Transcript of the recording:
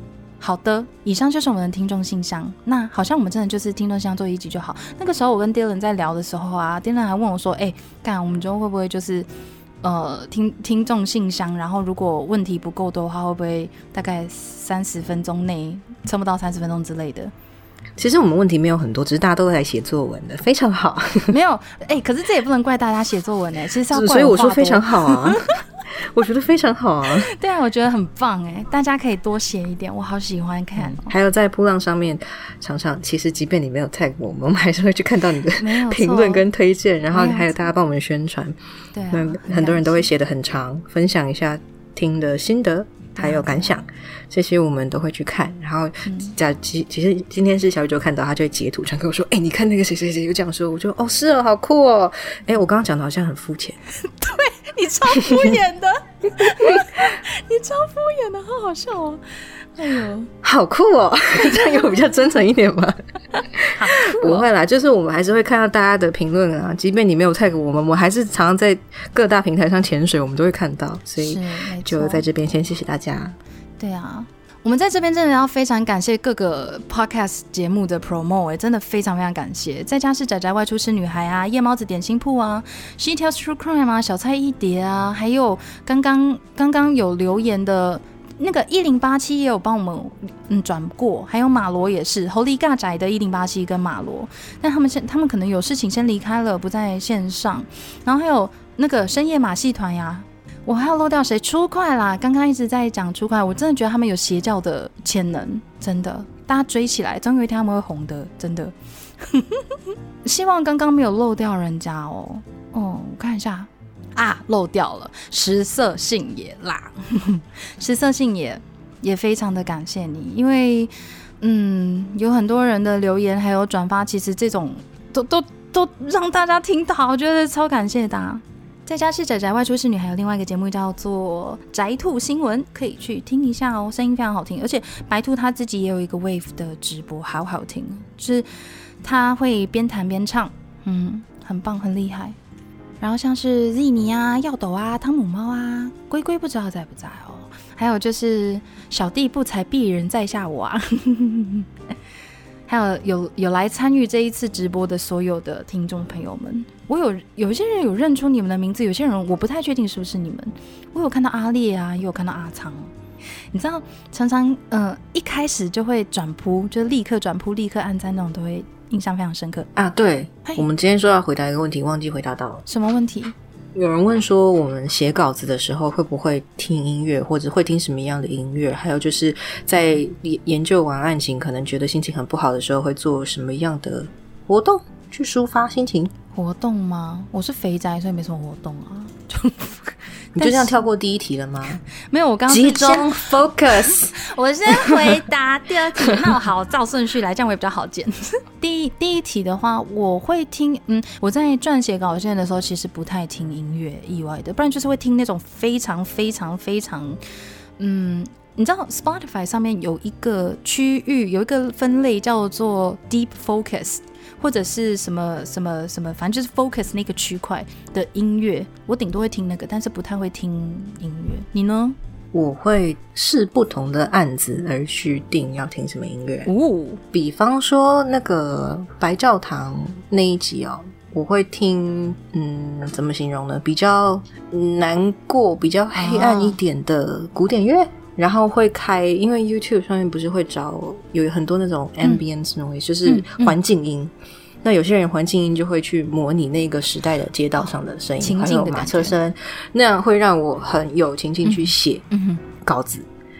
好的，以上就是我们的听众信箱。那好像我们真的就是听众信箱做一集就好。那个时候我跟 Dylan 在聊的时候啊，Dylan 还问我说：“哎、干，我们之后会不会就是呃听听众信箱，然后如果问题不够多的话，会不会大概三十分钟内撑不到三十分钟之类的？其实我们问题没有很多，只是大家都在写作文的，非常好。没有，哎、可是这也不能怪大家写作文呢、其实是要怪所以我说非常好啊，我觉得非常好啊。对啊，我觉得很棒哎、大家可以多写一点，我好喜欢看哦、还有在扑浪上面，常常其实即便你没有 tag 我们，我们还是会去看到你的 评论跟推荐，然后还有大家帮我们宣传。对啊，那很多人都会写的很长，分享一下听的心得还有感想，这些我们都会去看。然后假其其实今天是小宇宙看到，他就会截图传给我说：“哎、你看那个谁谁谁又这样说。”我就哦是哦，好酷哦。哎、我刚刚讲的好像很肤浅，你超敷衍的，你超敷衍的，好好笑哦！哎呦，好酷哦，这样有比较真诚一点吗？好不会啦，就是我们还是会看到大家的评论啊，即便你没有 tag 我们，我还是常常在各大平台上潜水，我们都会看到，所以就在这边先谢谢大家。对啊，我们在这边真的要非常感谢各个 podcast 节目的 promo，哎，真的非常非常感谢。在家是仔仔外出吃女孩啊，夜猫子点心铺啊，She Tells True Crime 啊，小菜一碟啊，还有刚刚刚刚有留言的。那个一零八七也有帮我们嗯转过，还有马罗也是猴狸尬仔的一零八七跟马罗，但他们现他们可能有事情先离开了，不在线上。然后还有那个深夜马戏团呀，我还要漏掉谁？出快啦！刚刚一直在讲出快，我真的觉得他们有邪教的潜能，真的，大家追起来，总有一天他们会红的，真的。希望刚刚没有漏掉人家哦。哦，我看一下啊，漏掉了。食色性也啦，食色性也也非常的感谢你，因为嗯，有很多人的留言还有转发，其实这种都都都让大家听到，我觉得超感谢大家。在家是宅宅，外出是女，还有另外一个节目叫做《宅兔新闻》，可以去听一下哦，声音非常好听，而且白兔他自己也有一个 Wave 的直播，好好听，就是他会边弹边唱，嗯，很棒，很厉害。然后像是 Z 尼啊、耀斗啊、汤姆猫啊、龟龟不知道在不在哦，还有就是小弟不才鄙人在下我啊。还有有有来参与这一次直播的所有的听众朋友们，我有有一些人有认出你们的名字，有些人我不太确定是不是你们。我有看到阿烈啊，也有看到阿仓。你知道，常常呃一开始就会转扑，就立刻转扑，立刻按赞那种，都会印象非常深刻啊。对，我们今天说要回答一个问题，忘记回答到了。什么问题？有人问说，我们写稿子的时候会不会听音乐，或者会听什么样的音乐？还有就是在研研究完案情，可能觉得心情很不好的时候，会做什么样的活动去抒发心情？活动吗？我是肥宅，所以没什么活动啊。你就这样跳过第一题了吗？没有，我刚集中 focus。我先回答第二题。那好，照顺序来，这样我也比较好剪。第一第一题的话，我会听，嗯，我在撰写稿件的时候，其实不太听音乐，意外的，不然就是会听那种非常非常非常，嗯，你知道 Spotify 上面有一个区域，有一个分类叫做 Deep Focus。或者是什么什么什么，反正就是 focus 那个区块的音乐，我顶多会听那个，但是不太会听音乐。你呢？我会视不同的案子而去定要听什么音乐。哦，比方说那个白教堂那一集哦，我会听，嗯，怎么形容呢？比较难过、比较黑暗一点的古典乐。然后会开，因为 YouTube 上面不是会找有很多那种 ambient noise，就是环境音。那有些人环境音就会去模拟那个时代的街道上的声音，还有马车声，那样会让我很有情境去写稿子。